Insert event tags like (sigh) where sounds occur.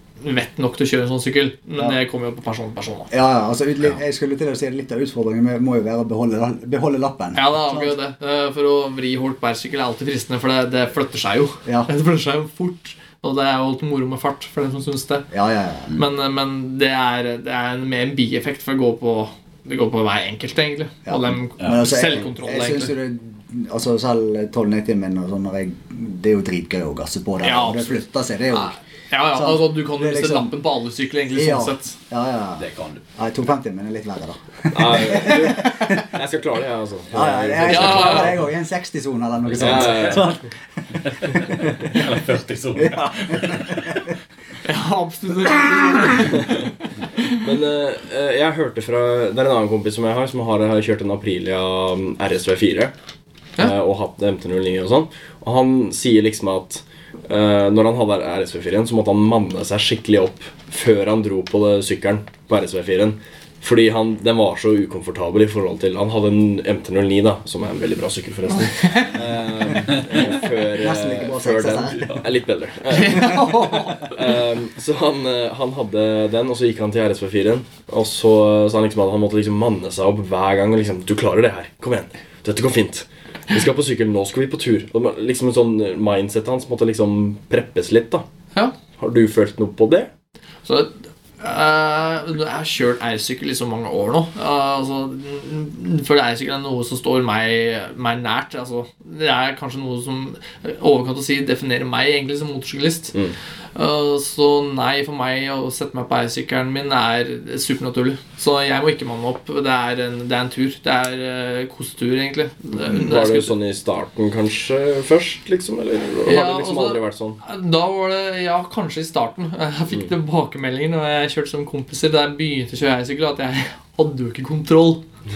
vett nok til å kjøre en sånn sykkel. Men Ja. det kommer jo på person til person. da. Ja, ja, altså, ut- Jeg skulle til å si at litt av utfordringen med- må jo være å beholde, beholde lappen. Ja, det er akkurat det. Eh, For å vri Holt bærsykkel er alltid fristende, for det, det flytter seg jo. Ja. Det flytter seg jo fort, og det er jo alt moro med fart, for den som syns det. Ja, ja, ja. Men, eh, men det er, det er en, mer en bieffekt for å gå på det går på hver enkelt, egentlig. Ja. Og dem, Men altså, jeg, selvkontroll, jeg synes jo egentlig. det, altså Selv 1290 min og sånn, når jeg, det er jo dritgøy å gasse på der. Ja, og det absolutt. flytter seg, det er jo Ja, ja, sant. altså, du kan jo Det er miste liksom- lappen på alle sykler, egentlig, Ja, sånn (laughs) sett. ja, ja. Det kan du. (laughs) Nei, 250 min er litt verre, da. Nei, du, jeg skal klare det, jeg, altså. Ja, ja, jeg Ja, skal ja, ja. klare deg òg i en 60-sone eller noe Ja, sånt. ja, ja. Sånn. Eller 40 soner. Ja. Ja, absolutt. Men eh, eh, jeg hørte fra Det er en annen kompis som jeg har, som har har kjørt en Aprilia mm, RSV4. eh, og hatt MT09 og sånn. Og han sier liksom at eh, når han hadde RSV4-en, så måtte han manne seg skikkelig opp før han dro på det sykkelen på RSV4-en. Fordi han, den var så ukomfortabel i forhold til Han hadde en MT09, da, som er en veldig bra sykkel, (laughs) forresten. Eh, før, eh, Nesten like bra før sekser, den. Er litt (laughs) bedre. Eh, eh, så han, eh, han hadde den, og så gikk han til RSV4-en. Og så, så han, liksom, hadde- han måtte liksom manne seg opp hver gang. Og liksom, 'Du klarer det her. Kom igjen. Dette går fint.' Vi skal på sykkel, nå skal vi på tur. Og man- liksom en sånn Mindsetet hans måtte liksom preppes litt. da Ja. Har du følt noe på det? Så eh, jeg har kjørt eirsykkel i så mange år nå. Eh, altså, n- for eirsykkel er noe som står meg, meg nært. Altså, det er kanskje noe som eh, overkant å si definerer meg egentlig som motorsyklist. Mm. Eh, så nei, for meg å sette meg på eiersykkelen min er supernaturlig. Så jeg må ikke manne opp. Det er en, det er en tur. Det er eh, kosetur, egentlig. Det- Var det sånn i starten kanskje først, liksom? Eller har Ja, det liksom og så- aldri vært sånn? Da var det Ja, kanskje i starten. (laughs) Jeg fikk Mm. tilbakemeldinger når jeg kjørte som kompiser da jeg begynte å kjøre eiersykkel, at jeg hadde jo ikke kontroll.